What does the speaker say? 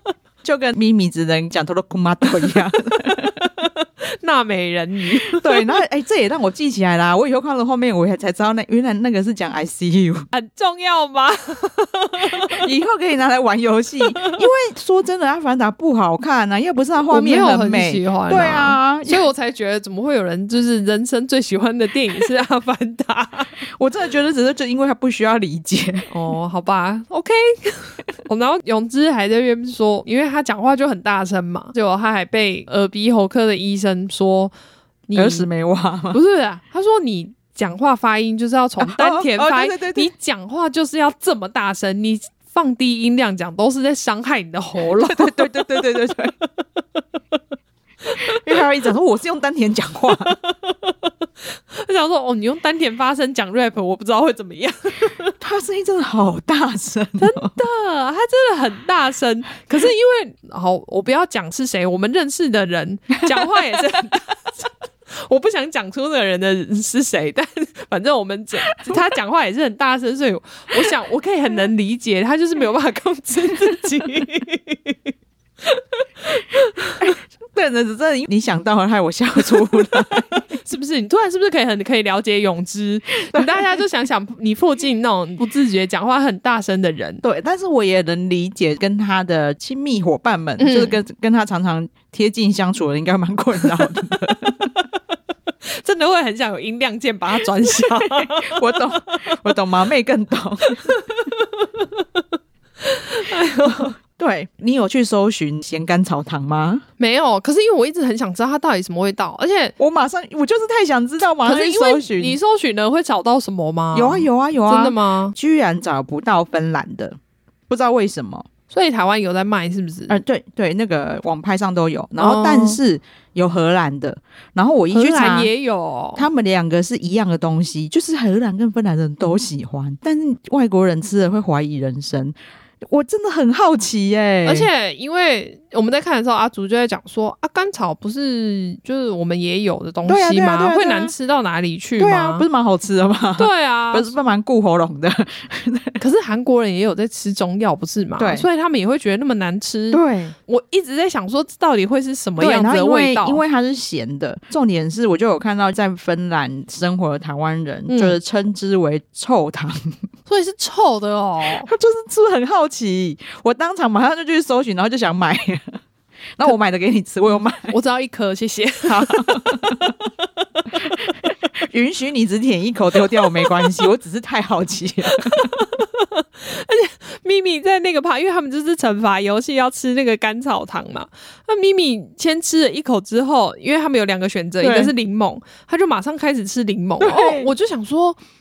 就跟咪咪只能讲 t o r o k u m a t o 一 样。纳美人鱼，对，然后哎、这也让我记起来啦。我以后看到后面，我也才知道那原来那个是讲 I C U， 很重要吗？以后可以拿来玩游戏。因为说真的，《阿凡达》不好看啊，要不是它画面我没有很美，喜欢啊对啊，啊，所以我才觉得怎么会有人就是人生最喜欢的电影是《阿凡达》我真的觉得只是就因为他不需要理解，哦，好吧，OK。哦然后泳之还在那边说，因为他讲话就很大声嘛，结果他还被耳鼻喉科的医生说你儿时 没挖吗？不是啊，他说你讲话发音就是要从丹田 哦哦发音，对对对对你讲话就是要这么大声，你放低音量讲都是在伤害你的喉咙。对 对对对对对对。 因为他一直讲说我是用丹田讲话，他想说，哦，你用丹田发声讲 rap，我不知道会怎么样。他声音真的好大声哦、呃，他真的很大声， 可是因为好，我不要讲是谁，我们认识的人 讲话也是很大声。我不想讲出那个人的是谁，但 反正我们讲他讲话也是很大声，所以我想我可以很能理解他，就是没有办法控制自己。对，真的真的，你想到了害我笑出来。 是不是？你突然是不是可以很可以了解泳之？你大家就想想，你附近那种不自觉讲话很大声的人， 对，但是我也能理解，跟他的亲密伙伴们，就是跟跟他常常贴近相处的，应该蛮困扰的。 真的会很想有音量键把它转小。我懂， 我懂，麻妹更懂。哎对你有去搜寻咸甘草糖吗？没有，可是因为我一直很想知道它到底什么味道，而且我马上，我就是太想知道，马可上是去因为搜寻。你搜寻了会找到什么吗？有啊，有啊有啊，真的？吗？居然找不到芬兰的，不知道为什么。所以台湾有在卖是不是？呃，对对，那个网拍上都有，然后哦但是有荷兰的，然后我一荷去查兰。也有，他们两个是一样的东西，就是荷兰跟芬兰人都嗯喜欢，但是外国人吃了会怀疑人生。我真的很好奇耶、而且因为我们在看的时候，阿竹就在讲说啊，甘草不是就是我们也有的东对啊西对啊吗？对啊对啊会难吃到哪里去吗？对啊，不是蛮好吃的吗？ 对啊，不是蛮顾喉咙的。可是韩国人也有在吃中药，不是吗？对所以他们也会觉得那么难吃。对，我一直在想说，这到底会是嗯什么对，样然子后因的味为道？因为它是咸的，重点是我就有看到在芬兰生活的台湾人、嗯就是称之为臭糖，所以是臭的哦。他就是是不是很好奇？我当场马上就去搜寻，然后就想买。 那我买的给你吃，我有买，我只要一颗，谢谢。 允许你只舔一口丢掉，我没关系，我只是太好奇了。咪咪在那个趴，因为他们就是惩罚游戏要吃那个甘草糖嘛。那咪咪先吃了一口之后，因为他们有两个选择，一对个是柠檬，他就马上开始吃柠檬。哦，我就想说。